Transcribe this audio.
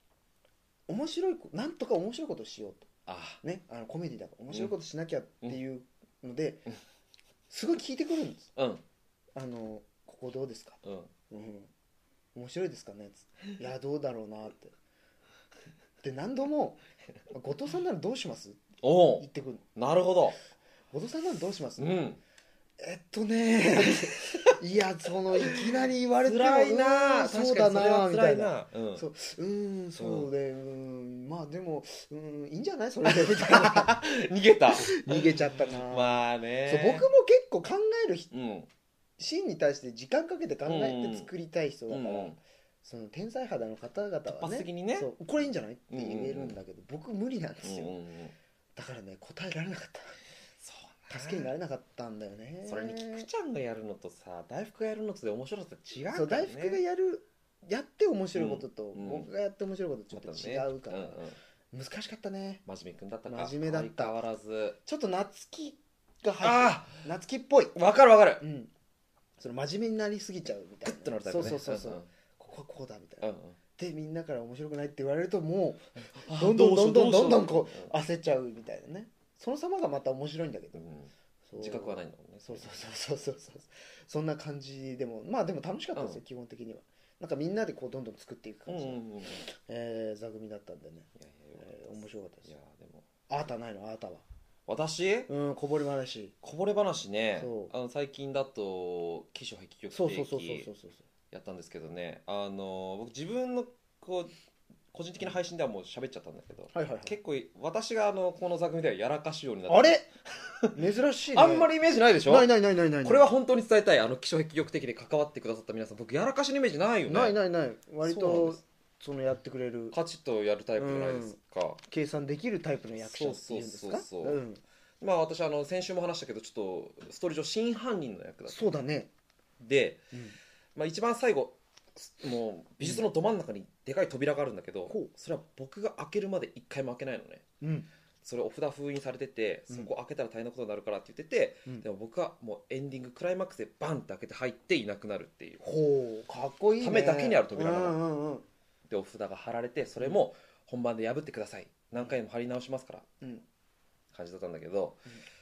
面白いこなんとか面白いことしようとあねあのコメディだから面白いことしなきゃっていうので、うんすごい聞いてくるんですあうん「あのここどうですか?うん」うん「面白いですかね?つって」いやどうだろうな」ってで何度も「後藤さんならどうします?」おお言ってくるのなるほど後藤さんならどうしますうんえっとね いやそのいきなり言われても辛いなうんあそうだなあみたいな確かにそれは辛いなうんそううーんそうでうーんまあでもうーんいいんじゃないそれでみたいな逃げた 逃げちゃったな、まあそうね僕も結構考えるひうんシーンに対して時間かけて考えうんて作りたい人だうから、んうんその天才肌の方々突は発ね的にねそうこれいいんじゃないって言えるんだけど、僕無理なんでうんすよ、うんうんだからね答えられなかっそうたな助けになれなかったんだよねそれに菊ちゃんがやるのとさ大福がやるのとで面白さ違うからねそう大福がやるやって面白いことと、うんうん僕がやって面白いことちょっと違うから、またねうんうん難しかったね真面目くんだったか真面目だった相変わらずちょっと夏希が入ってある夏希っぽい、あわかるわかるうん、その真面目になりすぎちゃうみたいグッなとなるタイプねそうそうそうそう、ここはこうだみたいな、うんうんでみんなから面白くないって言われるともうんうどんどんどんどんどんどんどうこしよう焦っちゃうみたいなねその様がまた面白いんだけどううそうん自覚はないんだもんねそうそうそうそうそうそうそんな感じでもまあでも楽しかったですよ、うん基本的にはなんかみんなでこうどんどん作っていくうん感うんじ、うんいやいえー、座組だったんでね、やよかったえー面白かったでいすやでもあなたないのあなたは私うんこぼれ話こぼれ話ねそうあの最近だと「起承壁曲そう定そうそうそう期そうそうやったんですけどねあの僕自分のこう個人的な配信ではもう喋っちゃったんだけどはいはいはい結構私があのこの座組ではやらかしようになってあれ珍しい、ね、あんまりりイメージないでしょないないないないないこれは本当に伝えたいあの気象壁力的で関わってくださった皆さん僕やらかしのイメージないよねないないない割そうなんとですそのやってくれるカチッとやるタイプじゃないですか、計算できるタイプの役者っていうんですかそうそうそうそんまあ私あの先週も話したけどちょっとストーリー上真犯人の役だったそうだね、で、うんまあ、一番最後もう美術のど真ん中にでかい扉があるんだけど、ほうそれは僕が開けるまで一回も開けないのねうんそれお札封印されててうんそこ開けたら大変なことになるからって言ってて、うんでも僕はもうエンディングクライマックスでバンって開けて入っていなくなるっていうほうかっこいい、ね、ためだけにある扉うだからんうんうんでお札が貼られてそれも本番で破ってください何回も貼り直しますからうん感じだったんだけど、